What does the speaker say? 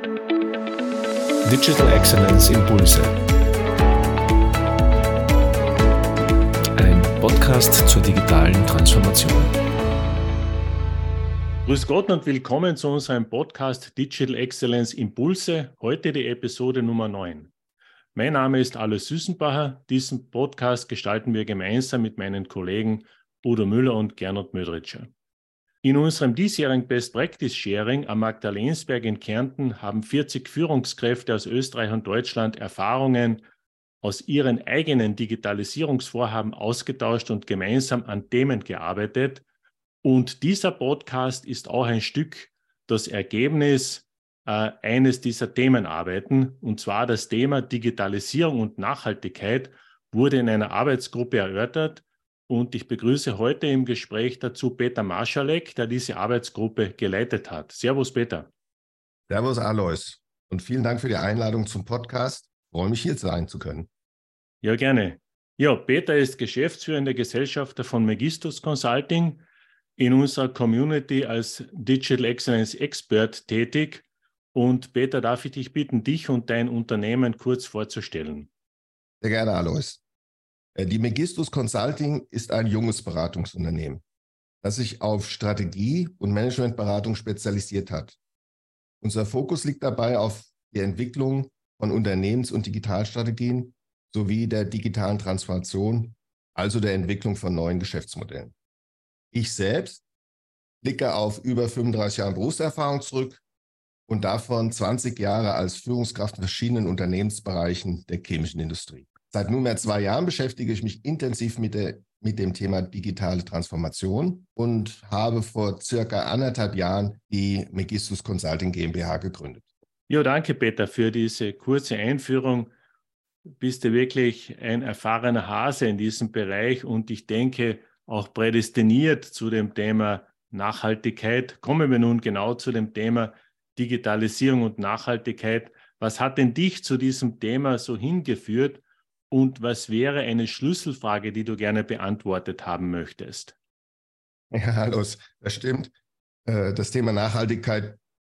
Digital Excellence Impulse. Ein Podcast zur digitalen Transformation. Grüß Gott und willkommen zu unserem Podcast Digital Excellence Impulse. Heute die Episode Nummer 9. Mein Name ist Alois Süßenbacher. Diesen Podcast gestalten wir gemeinsam mit meinen Kollegen Udo Müller und Gernot Mödritscher. In unserem diesjährigen Best Practice Sharing am Magdalensberg in Kärnten haben 40 Führungskräfte aus Österreich und Deutschland Erfahrungen aus ihren eigenen Digitalisierungsvorhaben ausgetauscht und gemeinsam an Themen gearbeitet, und dieser Podcast ist auch ein Stück das Ergebnis äh, eines dieser Themenarbeiten. Und zwar das Thema Digitalisierung und Nachhaltigkeit wurde in einer Arbeitsgruppe erörtert. Und ich begrüße heute im Gespräch dazu Peter Marschalek, der diese Arbeitsgruppe geleitet hat. Servus, Peter. Servus, Alois. Und vielen Dank für die Einladung zum Podcast. Ich freue mich, hier sein zu können. Ja, gerne. Ja, Peter ist geschäftsführender Gesellschafter von Megistus Consulting in unserer Community als Digital Excellence Expert tätig. Und Peter, darf ich dich bitten, dich und dein Unternehmen kurz vorzustellen? Sehr gerne, Alois. Äh, die Megistus Consulting ist ein junges Beratungsunternehmen, das sich auf Strategie und Managementberatung spezialisiert hat. Unser Fokus liegt dabei auf die Entwicklung von Unternehmens- und Digitalstrategien sowie der digitalen Transformation, also der Entwicklung von neuen Geschäftsmodellen. Ich selbst blicke auf über 35 Jahre Berufserfahrung zurück und davon 20 Jahre als Führungskraft in verschiedenen Unternehmensbereichen der chemischen Industrie. Seit nunmehr zwei Jahren beschäftige ich mich intensiv mit, der, mit dem Thema digitale Transformation und habe vor circa anderthalb Jahren die Megistus Consulting GmbH gegründet. Ja, danke Peter für diese kurze Einführung. Bist du wirklich ein erfahrener Hase in diesem Bereich und ich denke, auch prädestiniert zu dem Thema Nachhaltigkeit. Kommen wir nun genau zu dem Thema Digitalisierung und Nachhaltigkeit. Was hat denn dich zu diesem Thema so hingeführt und was wäre eine Schlüsselfrage, die du gerne beantwortet haben möchtest? Ja, hallo, das stimmt. Äh, das Thema Nachhaltigkeit